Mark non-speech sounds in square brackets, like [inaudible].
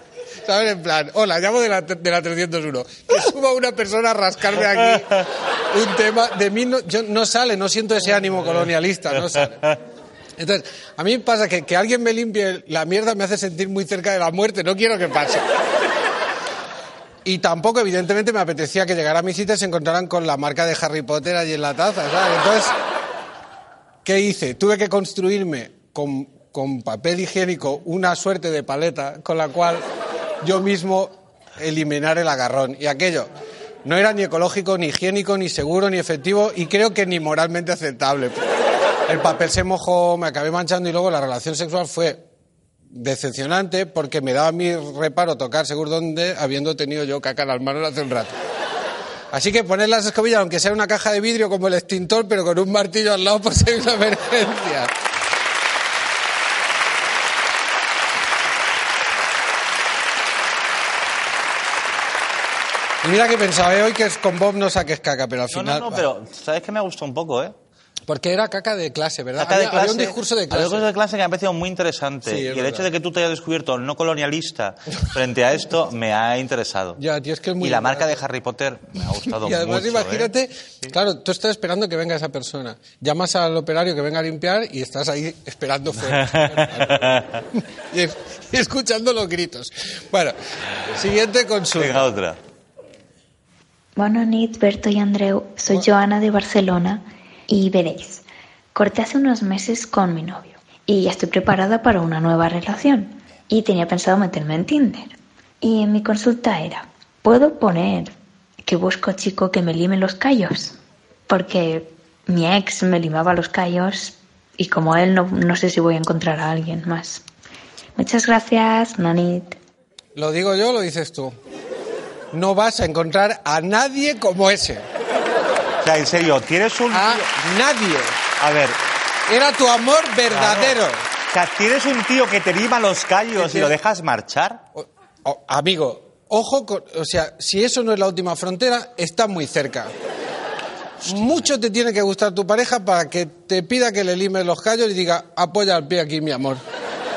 ¿Sabes? En plan, hola, llamo de la, de la 301. Que suba una persona a rascarme aquí un tema. De mí no, yo, no sale, no siento ese ánimo colonialista, no sale. Entonces, a mí me pasa que que alguien me limpie la mierda me hace sentir muy cerca de la muerte, no quiero que pase. Y tampoco, evidentemente, me apetecía que llegara a mi cita y se encontraran con la marca de Harry Potter allí en la taza, ¿sabes? Entonces, ¿qué hice? Tuve que construirme con, con papel higiénico una suerte de paleta con la cual yo mismo eliminar el agarrón. Y aquello no era ni ecológico, ni higiénico, ni seguro, ni efectivo y creo que ni moralmente aceptable. El papel se mojó, me acabé manchando y luego la relación sexual fue decepcionante porque me daba mi reparo tocar seguro donde habiendo tenido yo caca en las manos hace un rato. Así que poner las escobillas, aunque sea en una caja de vidrio como el extintor, pero con un martillo al lado [laughs] por si hay una emergencia. Y mira que pensaba eh, hoy que es con Bob no saques caca, pero al No, final... no, no, pero ¿sabes que me gustó un poco, eh? Porque era caca de clase, ¿verdad? Caca de había, había clase, un discurso de había clase. un discurso de clase que me ha parecido muy interesante. Sí, es y el verdad. hecho de que tú te hayas descubierto no [laughs] colonialista frente a esto me ha interesado. Ya, tío, es que es muy y la importante. marca de Harry Potter me ha gustado [laughs] Y además mucho. ¿eh? imagínate, claro, tú estás esperando que venga esa persona. Llamas al operario que venga a limpiar y estás ahí [laughs] esperando fuera. y, es- y escuchando los gritos. Bueno, [laughs] siguiente Venga, consulta. otra. Bona nit, Berto y Andreu. Soy Joana de Barcelona y veréis. Corté hace unos meses con mi novio y ya estoy preparada para una nueva relación y tenía pensado meterme en Tinder. Y mi consulta era, ¿puedo poner que busco chico que me lime los callos? Porque mi ex me limaba los callos y como él no, no sé si voy a encontrar a alguien más. Muchas gracias, Nanit. ¿Lo digo yo o lo dices tú? No vas a encontrar a nadie como ese. O sea, en serio, tienes un... A tío- nadie. A ver, Era tu amor claro. verdadero. O sea, tienes un tío que te lima los callos Sí, y lo sí. dejas marchar. O- o- amigo, ojo, con- o sea, si eso no es la última frontera, está muy cerca. Mucho te tiene que gustar tu pareja para que te pida que le limes los callos y diga, apoya al pie aquí, mi amor.